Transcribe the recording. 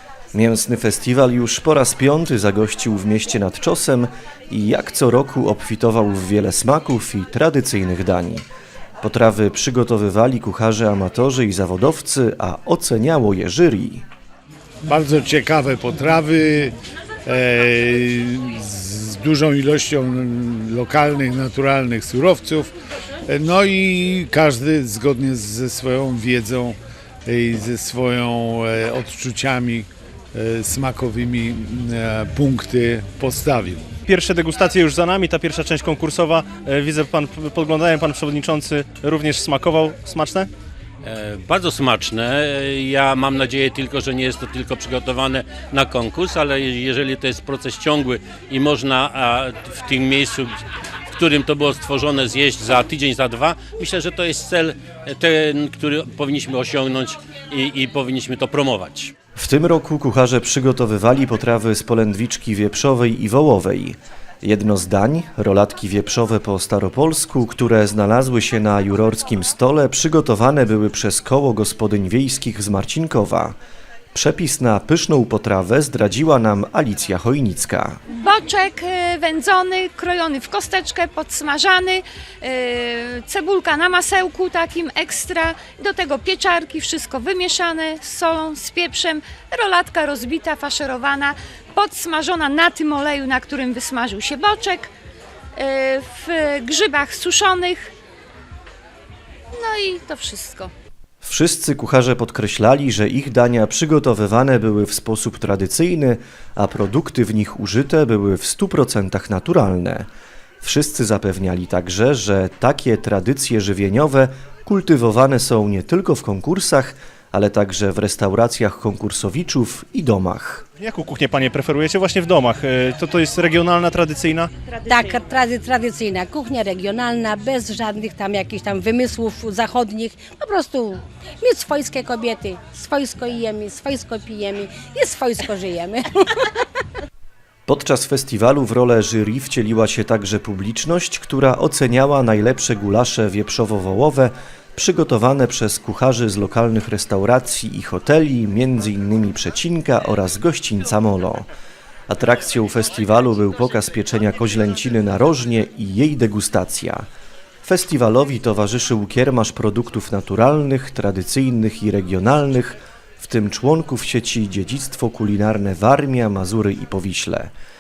Mięsny festiwal już po raz piąty zagościł w mieście nad Czosem i jak co roku obfitował w wiele smaków i tradycyjnych dań. Potrawy przygotowywali kucharze amatorzy i zawodowcy, a oceniało je jury. Bardzo ciekawe potrawy e, z dużą ilością lokalnych, naturalnych surowców. No i każdy zgodnie ze swoją wiedzą i ze swoją e, odczuciami e, smakowymi e, punkty postawił. Pierwsze degustacje już za nami, ta pierwsza część konkursowa. Widzę, pan podglądałem, pan przewodniczący również smakował. Smaczne? E, Bardzo smaczne. Ja mam nadzieję tylko, że nie jest to tylko przygotowane na konkurs, ale je- jeżeli to jest proces ciągły i można w tym miejscu, w którym to było stworzone, zjeść za tydzień, za dwa, myślę, że to jest cel e, ten, który powinniśmy osiągnąć i, i powinniśmy to promować. W tym roku kucharze przygotowywali potrawy z polędwiczki wieprzowej i wołowej. Jedno z dań, rolatki wieprzowe po staropolsku, które znalazły się na jurorskim stole, przygotowane były przez koło gospodyń wiejskich z Marcinkowa. Przepis na pyszną potrawę zdradziła nam Alicja Chojnicka. Boczek e, wędzony, krojony w kosteczkę, podsmażany, e, cebulka na masełku takim ekstra, do tego pieczarki, wszystko wymieszane z solą, z pieprzem, rolatka rozbita, faszerowana, podsmażona na tym oleju, na którym wysmażył się boczek, e, w grzybach suszonych, no i to wszystko. Wszyscy kucharze podkreślali, że ich dania przygotowywane były w sposób tradycyjny, a produkty w nich użyte były w 100% naturalne. Wszyscy zapewniali także, że takie tradycje żywieniowe kultywowane są nie tylko w konkursach, ale także w restauracjach konkursowiczów i domach. Jaką kuchnię panie preferujecie właśnie w domach? E, To to jest regionalna, tradycyjna? Tak, trady, tradycyjna kuchnia regionalna, bez żadnych tam jakichś tam wymysłów zachodnich. Po prostu mieć swojskie kobiety, swojsko jemy, swojsko pijemy i swojsko żyjemy. Podczas festiwalu w rolę jury wcieliła się także publiczność, która oceniała najlepsze gulasze wieprzowo-wołowe przygotowane przez kucharzy z lokalnych restauracji i hoteli, m.in. Przecinka oraz gościńca Molo. Atrakcją festiwalu był pokaz pieczenia koźlęciny na rożnie i jej degustacja. Festiwalowi towarzyszył kiermasz produktów naturalnych, tradycyjnych i regionalnych, w tym członków sieci Dziedzictwo Kulinarne Warmia, Mazury i Powiśle.